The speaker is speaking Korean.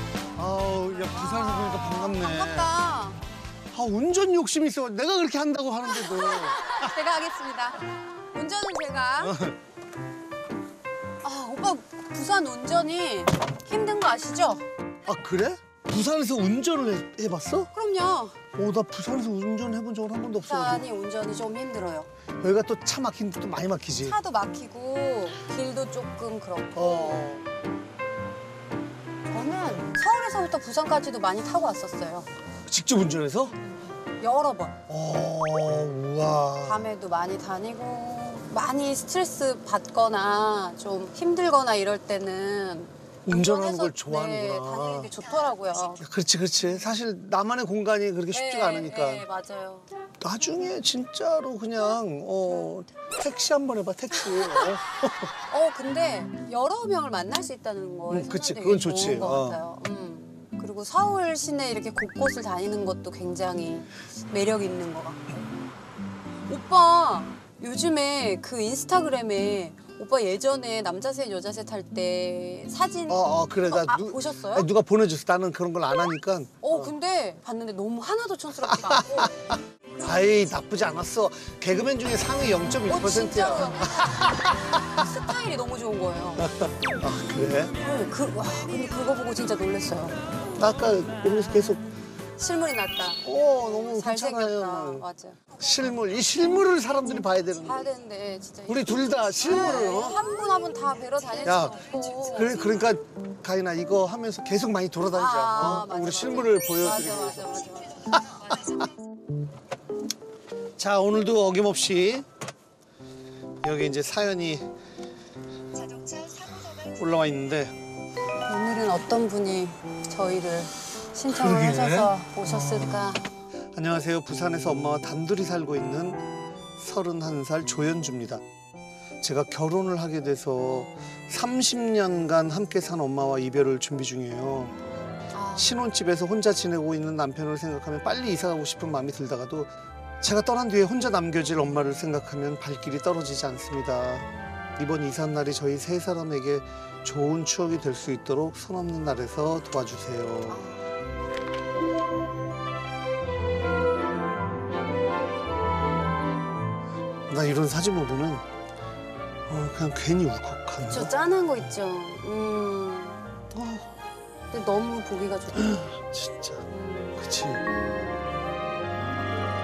욕심이 있어. 내가 그렇게 한다고 하는데도. 제가 하겠습니다 운전은 제가 아 오빠 부산 운전이 힘든 거 아시죠? 아, 그래? 부산에서 운전을 해, 해봤어? 그럼요 오, 나 부산에서 운전해본 적은 한 번도 없어가지고. 부산이 운전이 좀 힘들어요 여기가 또 차 막히는 데도 많이 막히지. 차도 막히고 길도 조금 그렇고 어. 저는 서울에서부터 부산까지도 많이 타고 왔었어요 직접 운전해서? 여러 번 어, 우와. 밤에도 많이 다니고 많이 스트레스 받거나 좀 힘들거나 이럴 때는 운전하는 걸 좋아하는구나. 네, 다니는 게 좋더라고요. 야, 그렇지, 그렇지. 사실 나만의 공간이 그렇게 쉽지가 네, 않으니까. 네, 맞아요. 나중에 진짜로 그냥 어 택시 한번 해봐 택시. 어. 어 근데 여러 명을 만날 수 있다는 거에 음, 그치, 되게 그건 좋지. 좋은 것 어. 같아요. 음. 그리고 서울 시내 이렇게 곳곳을 다니는 것도 굉장히 매력 있는 것 같고. 오빠 요즘에 그 인스타그램에 오빠 예전에 남자 셋 여자 셋 할 때 사진 어, 어 그래 나 아, 누, 보셨어요? 아니, 누가 보내줬어. 나는 그런 걸 안 하니까. 어 근데 봤는데 너무 하나도 촌스럽지가 않고 아이 나쁘지 않았어. 개그맨 중에 상위 어 0.1%야. 진짜로 스타일이 너무 좋은 거예요. 아 그래? 네, 그, 와, 근데 그거 보고 진짜 놀랐어요. 나 아까 여기서 계속 실물이 낫다. 어 너무 잘생겼다. 괜찮아요. 맞아. 실물 이 실물을 사람들이 봐야 되는데. 봐야 되는데 진짜. 우리 둘 다 실물을. 어? 한 분 한 분 다 뵈러 다닐 야, 수 없고. 그래 그러니까 가인아 이거 하면서 계속 많이 돌아다니자. 아, 어? 맞아, 우리 맞아. 실물을 맞아 보여드리고. 맞아 맞아 맞아. 자 오늘도 어김없이 여기 이제 사연이 올라와 있는데 어떤 분이 저희를 신청을 그러게. 하셔서 오셨을까? 안녕하세요 부산에서 엄마와 단둘이 살고 있는 31살 조연주입니다 제가 결혼을 하게 돼서 30년간 함께 산 엄마와 이별을 준비 중이에요 아, 신혼집에서 혼자 지내고 있는 남편을 생각하면 빨리 이사 가고 싶은 마음이 들다가도 제가 떠난 뒤에 혼자 남겨질 엄마를 생각하면 발길이 떨어지지 않습니다. 이번 이사 날이 저희 세 사람에게 좋은 추억이 될 수 있도록 손 없는 날에서 도와주세요. 나 이런 사진 보면은 어, 그냥 괜히 울컥한다. 저 짠한 거 있죠. 음. 어, 근데 너무 보기가 좋다. 진짜, 음. 그치.